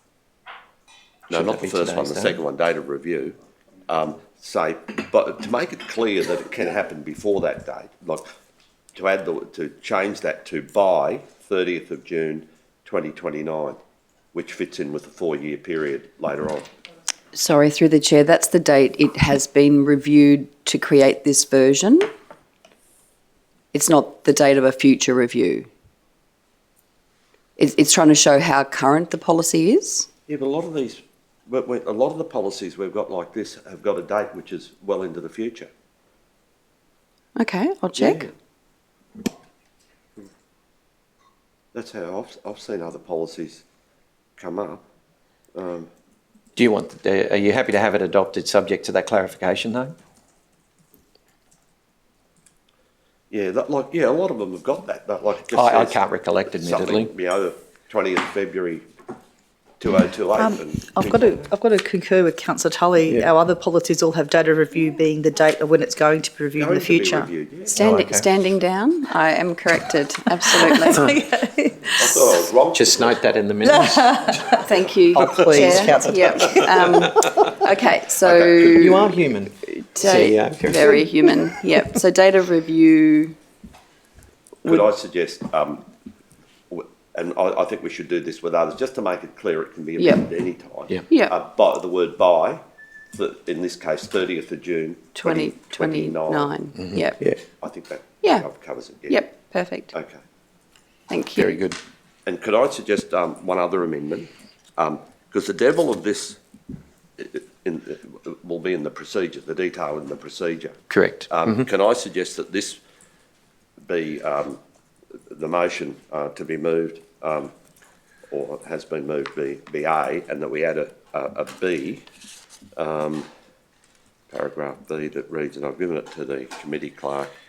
no, Should not that the be first one, today's the date? second one, data review, um, say, but to make it clear that it can happen before that date, like, to add the, to change that to by thirtieth of June, twenty twenty-nine, which fits in with the four-year period later on. Sorry, through the chair, that's the date it has been reviewed to create this version. It's not the date of a future review. It's, it's trying to show how current the policy is. Yeah, but a lot of these, but, we- a lot of the policies we've got like this have got a date which is well into the future. Okay, I'll check. Yeah. That's how I've, I've seen other policies come up. Do you want? The, are you happy to have it adopted, subject to that clarification, though? Yeah, that, like, yeah, a lot of them have got that, that like. it just I, I says can't recollect, admittedly. something, You know, twentieth February, two oh two eight. and Um, I've got to, I've got to concur with councillor Tully. Our other policies all have data review being the date of when it's going to be reviewed in Going the to be future. reviewed, yeah. Standing, okay. standing down, I am corrected, absolutely. I thought I was wrong. Just note that in the minutes. Thank you. Oh, please, Chair. Councillor Yep, um, Okay, so. you are human. da- CEO. Very human, yep. So date of review, Could I suggest, um, w- and I, I think we should do this with others, just to make it clear, it can be Yeah. amended any time. Yeah. Yeah. Uh, by, the word by, th- in this case, thirtieth of June, twenty twenty-nine. 2029, yep. I think that Yeah. cov- covers it, yeah. Yep, perfect. Okay. Thank you. Very good. And could I suggest um, one other amendment? Because the devil of this i- i- in, uh, will be in the procedure, the detail in the procedure. Correct. Um, Can I suggest that this be um, the motion uh, to be moved, um, or has been moved, be, be A, and that we add a, a a B, um, paragraph B that reads, and I've given it to the committee clerk,